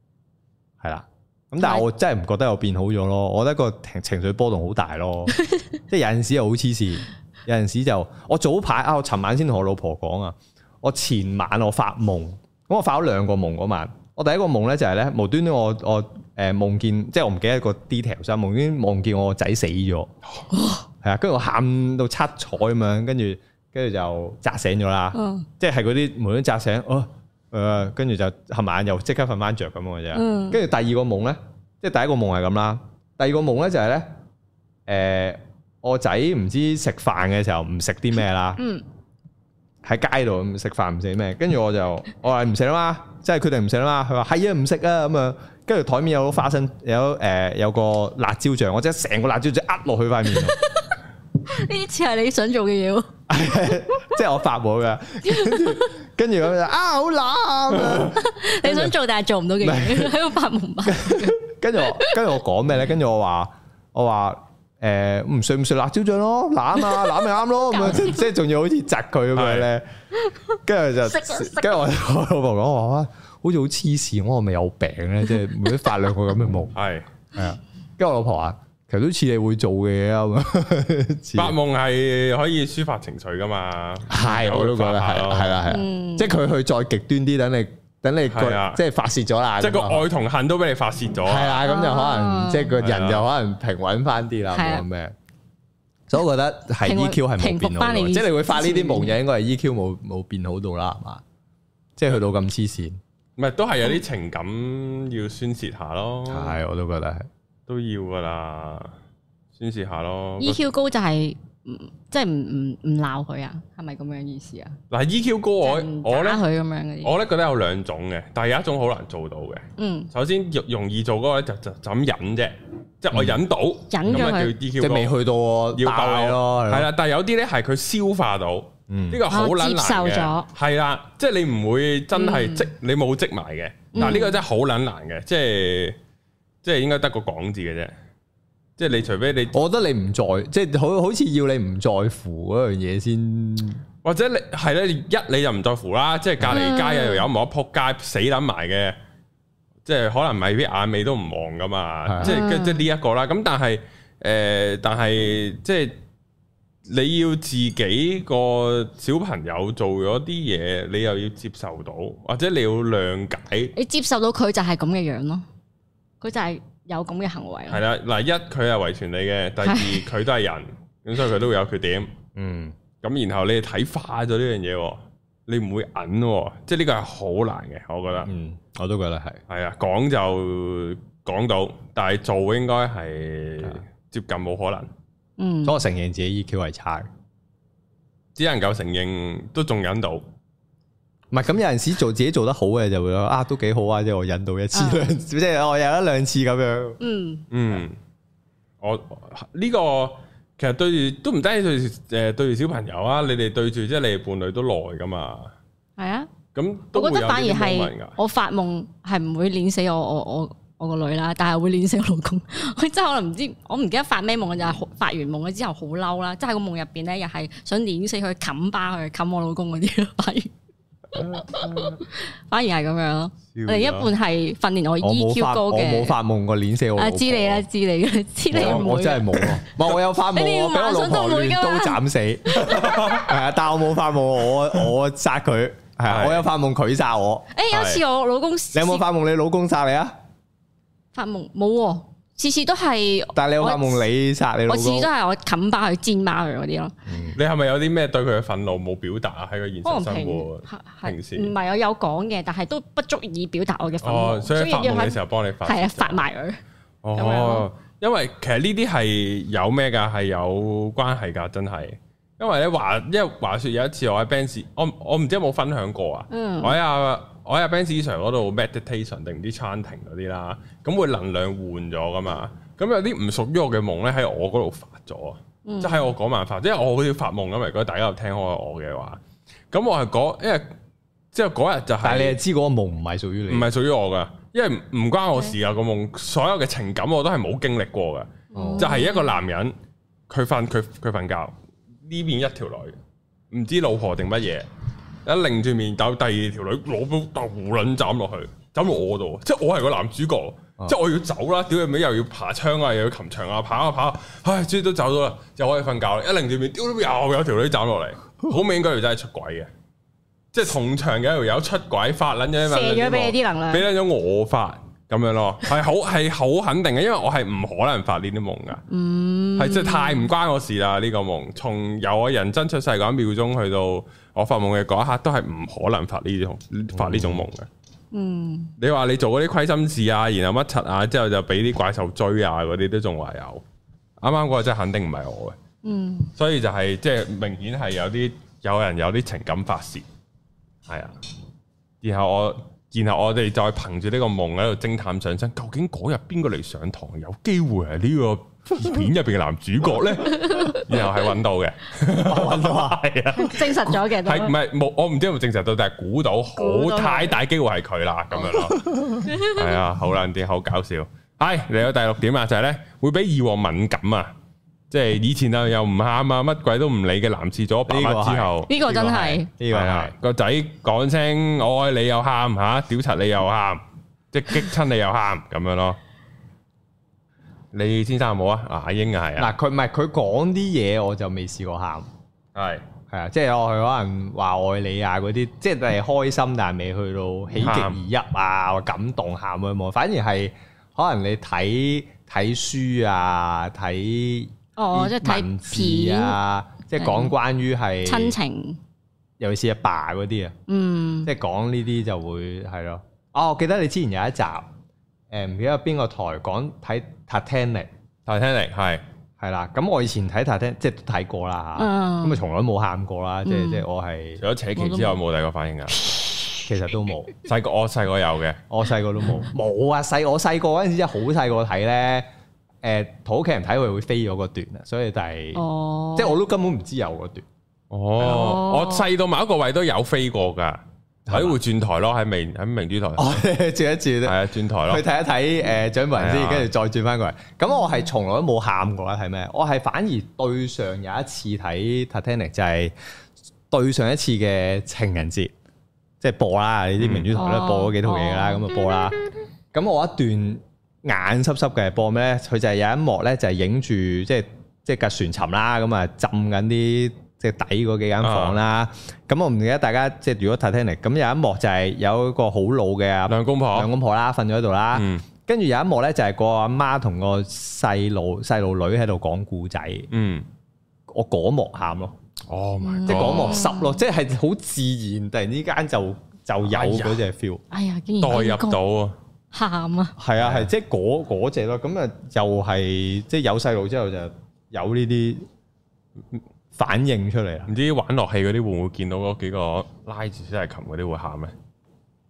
係啦。咁但係我真係唔覺得有變好咗咯，我覺得個情情緒波動好大咯，即係有陣時又好黐線，有陣時就我早排啊，我尋晚先同我老婆講啊，我前晚我發夢，咁我發咗兩個夢嗰晚，我第一個夢咧就係咧無端端我我誒夢見，即係我唔記得個 detail 啦，無端端夢見我個仔死咗。係啊，跟住我喊到七彩咁樣，跟住跟住就扎醒咗啦啊，，嗯即係嗰啲無端端扎醒，哦，誒、跟住就合埋眼又即刻瞓翻着咁嘅啫。嗯跟住第二個夢咧，即係第一個夢係咁啦，第二個夢咧就係咧，誒、我仔唔知食飯嘅時候唔食啲咩啦，嗯喺街度咁食飯唔食咩，跟住我就我話唔食啦嘛，即係佢哋唔食啦嘛，佢話係啊唔食啊咁啊，跟住台面有花生有誒、有個辣椒醬，我即係成個辣椒醬呃落去塊面 度。呢啲似係你想做嘅嘢喎，即係我發冇嘅，跟住跟住咁就啊好乸啊咁樣，你想做但係做唔到嘅嘢，喺度發夢吧，跟住我跟住我講咩咧？跟住我話我話誒唔食唔食辣椒醬咯，攬啊攬咪啱咯，咁樣即即係仲要好似窒佢咁樣咧，跟住就食啊食啊跟住我 我老婆講我話哇好似好黐線，我係咪有病咧？即係每一發兩個咁嘅夢，係係啊，跟住我老婆話其實都似你會做嘅嘢啊咁樣，發夢係可以抒發情緒噶嘛？係我都覺得係係啦係啦，嗯即，係佢去再極端啲，等你等你個係啊即係發泄咗啦，即係個咁啊愛同恨都俾你發泄咗。係啦，咁就可啊能即係個係啊人就可能平穩翻啲啦，係啊冇咁咩。所以我覺得係平穩 EQ 係冇平變復好返到，你 E 即係你會發呢啲之前夢嘢，應該係 EQ 冇冇變好到啦，係嘛？即係去到咁黐線，唔係都係有啲情感要宣泄下咯，係我都覺得係。都要噶啦，宣泄下咯。E EQ E 高就係唔即係唔唔唔鬧佢啊，係咪咁樣意思啊？嗱 EQ 高我即係唔我打咧佢咁樣嗰啲，我咧覺得有兩種嘅，但係有一種好難做到嘅。嗯，首先容容易做嗰個咧就就就咁忍啫，即係我忍到，忍咗咁啊叫佢 EQ 嗯即高係未去到我要大鬥咯，係，啦。但係有啲咧係佢消化到，嗯呢個好撚哦接難受嘅咗，係啦，即係你唔會真係嗯積，你冇積埋嘅。嗯嗱，呢個真係好撚難嘅，即係即係應該得個講字嘅啫。即係你除非你我覺得你唔在，即係好好似要你唔在乎嗰樣嘢先。或者你係咧，一你就唔在乎啦，即係隔離街啊有條友冇得撲街死撚埋嘅，即係可能未必眼尾都唔望噶係啊嘛，即係跟即係呢一個啦。咁但係誒、呃但係即係你要自己個小朋友做咗啲嘢，你又要接受到，或者你要諒解。你接受到佢就係咁嘅樣咯，佢就係有咁嘅行為係咯，啦，嗱一佢係遺傳你嘅，第二佢都係人，咁所以佢都會有缺點。嗯，咁然後你哋睇化咗呢樣嘢喎，你唔會揞喎，即係呢個係好難嘅，我覺得嗯，我都覺得係。係啊，講就講到，但係做應該係係啊接近冇可能，嗯所以，我承認自己 EQ 係差嘅。只能夠承認都仲忍到，唔係咁有陣時做自己做得好嘅就會覺得啊都幾好啊，即係我引到一次啊兩，即係我有一兩次咁樣。嗯，嗯，我呢、個其實對住都唔單止對住誒對住小朋友啊，你哋對住即係你哋伴侶都耐噶嘛，係啊，咁都我會覺有得反而呢啲 moment 係㗎我發夢係唔會碾死我我我我個女啦，但係會碾死我老公。 佢真係可能唔知，我唔記得發咩夢，就係好發完夢之後好嬲啦，即係喺個夢入邊咧又係想碾死佢、冚巴佢、冚我老公嗰啲咯。 反而反而係咁樣咯。另一半係訓練我啊我冇 EQ 發高我冇嘅。發夢過碾死我啊，老婆知你啦，知你啦， 知你我唔我會真嘅。係冇啊，唔係我有發夢， 你哋要我俾我老幻想婆都會亂㗎嘛刀斬死， 係啊，但我冇發夢，我我殺佢，係啊係我有發夢佢殺我，哎誒有次我老公你有冇發夢你老公殺你啊？發夢冇喎，次次都係但係你有發夢你殺你老我次公次都，係我冚巴佢、煎巴佢嗰啲咯。你係咪有啲咩對佢嘅憤怒冇表達啊？喺個現可實能生活平係平時唔係我有講嘅，但係都不足以表達我嘅憤哦，怒，所以發夢嘅時候候幫你發係啊發埋佢，咁哦樣咯，因為其實呢啲係有咩㗎，係有關係㗎，真係。因為咧話，因為話説有一次我喺 Benz，我我唔知有冇分享過啊。嗯我喺阿我喺阿 Benz Sir 嗰度 meditation 定唔知 chanting 嗰啲啦，咁會能量換咗噶嘛。咁有啲唔屬於我嘅夢咧，喺我嗰度發咗啊，嗯即係喺我嗰晚發，即係我好似發夢咁。如果大家有聽開我嘅話，咁我係嗰，因為之後嗰日就係、但係你係知嗰個夢唔係屬於你，唔係屬於我噶，因為唔唔關我事啊個夢，所有嘅情感我都係冇經歷過嘅，哦就係一個男人佢瞓佢佢瞓覺呢邊一條女，唔知老婆定乜嘢，一擰住面有第二條女攞刀豆撚斬落去，斬到我度，即係我係個男主角，哦即係我要走啦，屌你咪又要爬窗啊，又要擒牆啊，跑啊跑啊，唉，終於都走咗啦，又可以瞓覺啦，一擰住面，屌你又有條女斬 落嚟，好明顯嗰條真係出軌嘅。即係同場嘅一條友出軌發撚咗一晚射咗俾你啲能量俾咗我發咁樣咯，係好係好肯定嘅，因為我係唔可能發呢啲夢噶，嗯，係即係太唔關我事啦呢個夢。從由我人真出世嗰一秒鐘去到我發夢嘅嗰一刻，都係唔可能發呢種發呢種夢嘅。嗯，你話你做嗰啲虧心事啊，然後乜柒啊，之後就俾啲怪獸追啊嗰啲都仲話有。啱啱嗰個真係肯定唔係我嘅，嗯，所以就係即係明顯係有啲有人有啲情感發泄，係啊。然後我然後我哋再憑住呢個夢喺度偵探上身，究竟嗰日邊個嚟上堂有機會係呢個片入邊嘅男主角呢？ 然後係揾到嘅，搵到啊， 係啊，證實咗嘅都係唔係冇？我唔知有冇證實到，但係估到估好到太大機會係佢啦，咁樣咯。係啊，好難啲，好搞笑。係嚟到第六點啊，就係咧會比以往敏感啊，即係以前啊又唔喊啊，乜鬼都唔理嘅男廁咗爸呢個媽係之後，呢個真係呢個係係啊個仔講聲我愛你又喊吓，屌柒你又喊，即係激親你又喊咁樣咯。你先生有冇啊？啊阿英啊係啊，嗱，佢唔係佢講啲嘢，我就未試過喊，係係啊，即係我佢可能話愛你啊嗰啲，即係係開心，但係未去到喜極而泣啊，或感動喊咁樣，反而係可能你睇睇書啊，睇哦，即係啲睇文字片啊，即係講關於親係，情，尤其是阿爸嗰啲啊。嗯，即係講呢啲就會係咯。哦，我記得你之前有一集，誒、唔記得邊個台講睇 Titanic 大聽嚟係係啦。咁我以前睇 Titanic 即係都睇過啦嚇，嗯咁啊從來都冇喊過啦。即係嗯即係我係除咗扯旗之外冇第二個反應啊。其實都冇，細個我細個有嘅。我細個都冇冇啊！細我細個嗰陣時真係好細個睇咧，誒同屋企人睇佢會飛咗個段啊，所以就係、哦，即係我都根本唔知有嗰段。哦，哦我細到某一個位都有飛過㗎，喺會轉台咯，喺明喺明珠台， 我轉一轉係啊轉台去咯，睇一睇誒獎文係先，啊跟住再轉翻過嚟。咁我係從來都冇喊過啦，係咩？我係反而對上有一次睇 Titanic 就係對上一次嘅情人節，即係播啦，你啲明珠台都嗯播嗰幾套嘢啦，咁啊播啦。咁我一段眼濕濕嘅播咩咧？佢就係有一幕咧，就係影住即係即係架船沉啦，咁啊浸緊啲即係底嗰幾間房啦。咁我唔記得大家即係如果 Titanic 咁有一幕就係有一個好老嘅阿兩公兩婆，公婆啦，瞓咗喺度啦。哦嗯跟住有一幕咧，就係個阿媽同個細路細路女喺度講故仔，嗯，我嗰幕喊咯，哦嗯即係嗰幕哦濕咯，即係好自然，突然之間就就有哎呀嗰只 feel。哎呀，竟然代入英國到啊，喊啊，係啊，係即係嗰嗰只咯。咁啊，又係即係有細路之後就有呢啲反應出嚟啦。唔知玩樂器嗰啲會唔會見到嗰幾個拉住小提琴嗰啲會喊咧？